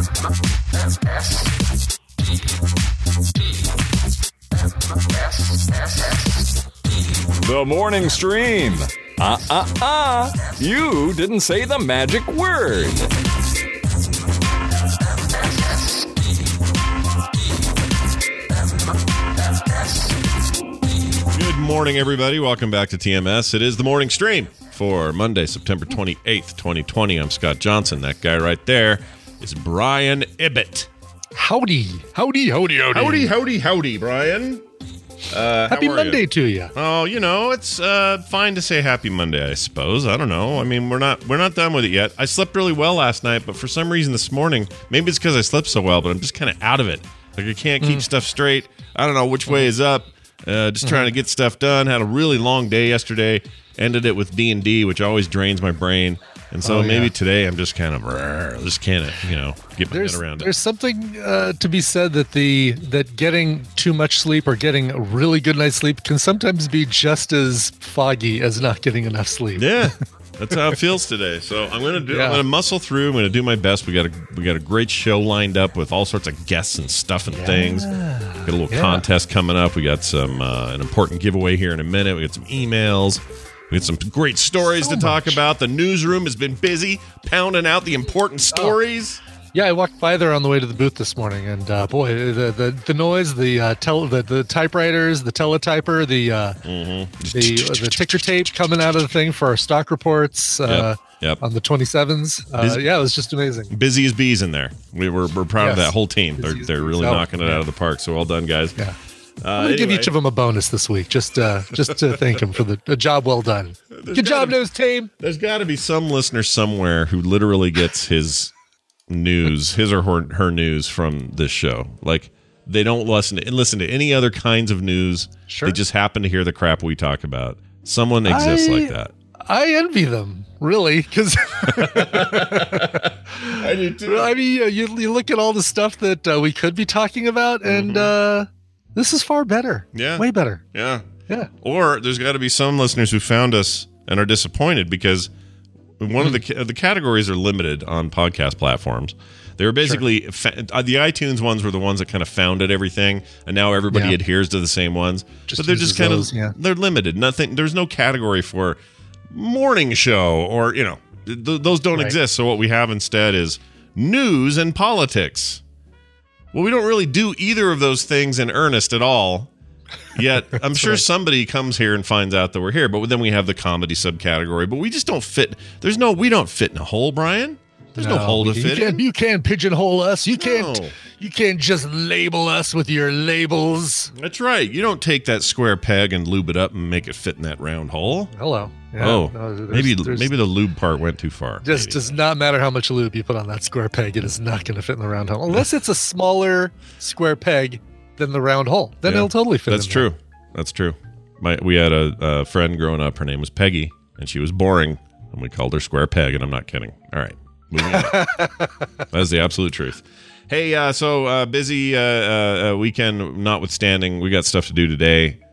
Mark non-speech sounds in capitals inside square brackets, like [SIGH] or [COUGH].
The morning stream. Ah, ah, ah. You didn't say the magic word. Good morning, everybody. Welcome back to TMS. It is the Morning Stream for Monday, September 28th, 2020. I'm Scott Johnson. That guy right there is Brian Ibbett. Howdy. Howdy, howdy, howdy. howdy, howdy, Brian. Uh, Happy Monday to you. Oh, you know, it's uh, fine to say Happy Monday, I suppose. I don't know. I mean, we're not we're not done with it yet. I slept really well last night, but for some reason this morning, maybe it's because I slept so well, but I'm just kind of out of it. Like I can't Mm. keep stuff straight. I don't know which way is up. Uh, just trying Mm-hmm. to get stuff done. Had a really long day yesterday. Ended it with D and D, which always drains my brain. And so Oh, maybe yeah. today I'm just kind of "Rrr," just kind of you know get my There's, head around it. there's something uh, to be said that the that getting too much sleep or getting a really good night's sleep can sometimes be just as foggy as not getting enough sleep. Yeah. That's how it feels today. So I'm gonna do. Yeah. I'm gonna muscle through. I'm gonna do my best. We got a we got a great show lined up with all sorts of guests and stuff and things. Got a little Yeah. contest coming up. We got some uh, an important giveaway here in a minute. We got some emails. We got some great stories So to talk much. about. The newsroom has been busy pounding out the important Oh. stories. Yeah, I walked by there on the way to the booth this morning, and uh, boy, the, the the noise, the uh, tel- the, the typewriters, the teletyper, the uh, the the ticker tape coming out of the thing for our stock reports uh, Yep, yep. on the twenty sevens. Uh, Is- yeah, it was just amazing. Busy as bees in there. We were we're proud of Yes. that whole team. Busy They're as they're bees. really Oh, knocking it out of the park. So well done, guys. Yeah. Uh, I'm gonna give anyway. each of them a bonus this week, just uh, just to thank him for the, the job [LAUGHS] well done. Good job, gotta- news team. There's got to be some listener somewhere who literally [LAUGHS] gets his news, his or her, her news from this show. Like they don't listen to listen to any other kinds of news. Sure. They just happen to hear the crap we talk about. Someone exists I- like that. I envy them, really, because I do [LAUGHS] I mean, uh, you you look at all the stuff that uh, we could be talking about, and uh, this is far better. Mm-hmm. Yeah. way better. Yeah. Yeah. Or there's got to be some listeners who found us and are disappointed because one of the Hmm. ca- the categories are limited on podcast platforms. They were basically fa- uh, the iTunes ones were the ones that kind of founded everything, and now everybody Yeah. adheres to the same ones. Just but they're just uses kind those, of yeah. they're limited. Nothing. There's no category for morning show or you know th- th- those don't Right. exist. So what we have instead is news and politics. Well, we don't really do either of those things in earnest at all. [LAUGHS] Yet, I'm sure somebody comes here and finds out that we're here. But then we have the comedy subcategory. But we just don't fit. There's no. We don't fit in a hole, Brian. There's no, hole to you fit Can't, in. you can't pigeonhole us. You can't. No. You can't just label us with your labels. That's right. You don't take that square peg and lube it up and make it fit in that round hole. Hello. Yeah, oh, no, there's- maybe there's- maybe the lube part went too far. Just Maybe. does not matter how much lube you put on that square peg. It is not going to fit in the round hole unless it's a smaller square peg than the round hole. Then Yeah. it'll totally fit. That's in there. true. That's true. My we had a, a friend growing up. Her name was Peggy, and she was boring, and we called her Square Peg. And I'm not kidding. All right, moving on. That's the absolute truth. Hey, uh, so uh, busy uh, uh, uh, weekend notwithstanding, we got stuff to do today.